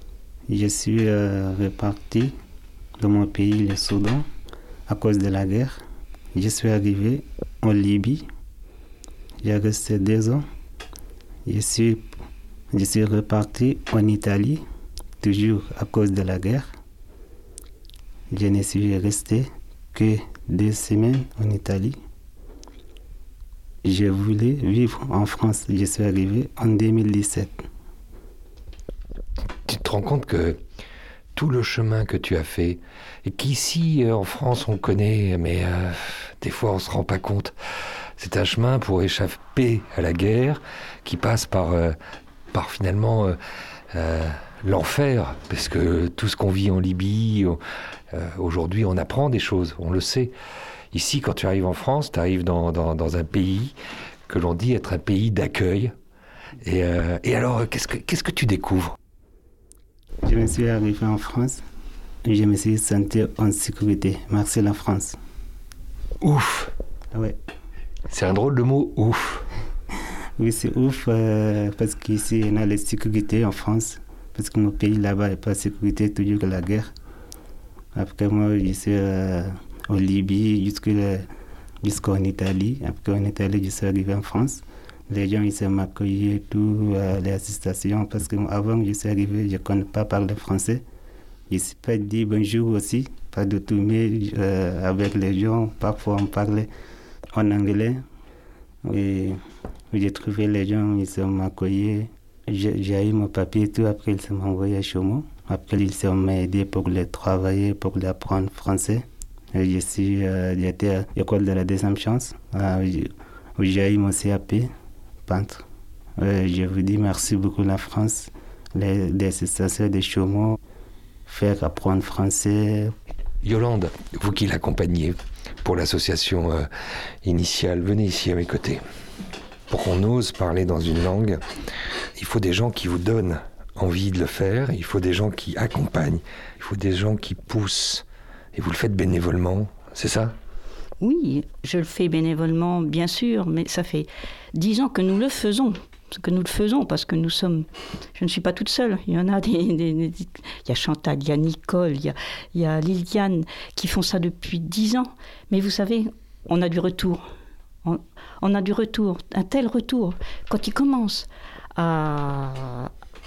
Je suis euh, reparti de mon pays, le Soudan, à cause de la guerre. Je suis arrivé en Libye. J'ai resté deux ans. Je suis, je suis reparti en Italie, toujours à cause de la guerre. Je ne suis resté que deux semaines en Italie. Je voulais vivre en France. Je suis arrivé en 2017. Tu te rends compte que tout le chemin que tu as fait, et qu'ici euh, en France on connaît, mais euh, des fois on se rend pas compte, c'est un chemin pour échapper à la guerre qui passe par, euh, par finalement euh, euh, l'enfer, parce que tout ce qu'on vit en Libye, aujourd'hui on apprend des choses, on le sait. Ici, quand tu arrives en France, tu arrives dans, dans, dans, un pays que l'on dit être un pays d'accueil. Et, et alors, qu'est-ce que, qu'est-ce que tu découvres? Je me suis arrivé en France et je me suis senti en sécurité. Merci la France. Ouf Ouais. C'est un drôle de mot, ouf. Oui, c'est ouf euh, parce qu'ici, on a la sécurité en France. Parce que mon pays là-bas n'est pas sécurité, toujours la guerre. Après, moi, je suis euh, en Libye jusqu'à- jusqu'en Italie. Après, en Italie, je suis arrivé en France. Les gens, ils m'ont accueilli, tout, euh, les associations. Parce qu'avant, je suis arrivé, je ne connais pas parler français. Je ne sais pas dire bonjour aussi, pas de tout, mais euh, avec les gens, parfois on parlait en anglais. J'ai trouvé les gens, ils sont accueillis. J'ai eu mon papier tout, après ils sont envoyés à Chaumont. Après, ils sont aidés pour les travailler, pour apprendre français. Et je euh, j'étais à l'école de la deuxième chance, où j'ai eu mon CAP, peintre. je vous dis merci beaucoup la France, les, les associations de Chaumont, faire apprendre français. Yolande, vous qui l'accompagnez pour l'association euh, initiale, venez ici à mes côtés. Pour qu'on ose parler dans une langue, il faut des gens qui vous donnent envie de le faire, il faut des gens qui accompagnent, il faut des gens qui poussent. Et vous le faites bénévolement, c'est ça? Oui, je le fais bénévolement, bien sûr, mais ça fait dix ans que nous le faisons. Que nous le faisons parce que nous sommes. Je ne suis pas toute seule. Il y en a des. il y a Chantal, il y a Nicole, il y a, Liliane qui font ça depuis dix ans. Mais vous savez, on a du retour. On a du retour, un tel retour. Quand ils commencent à,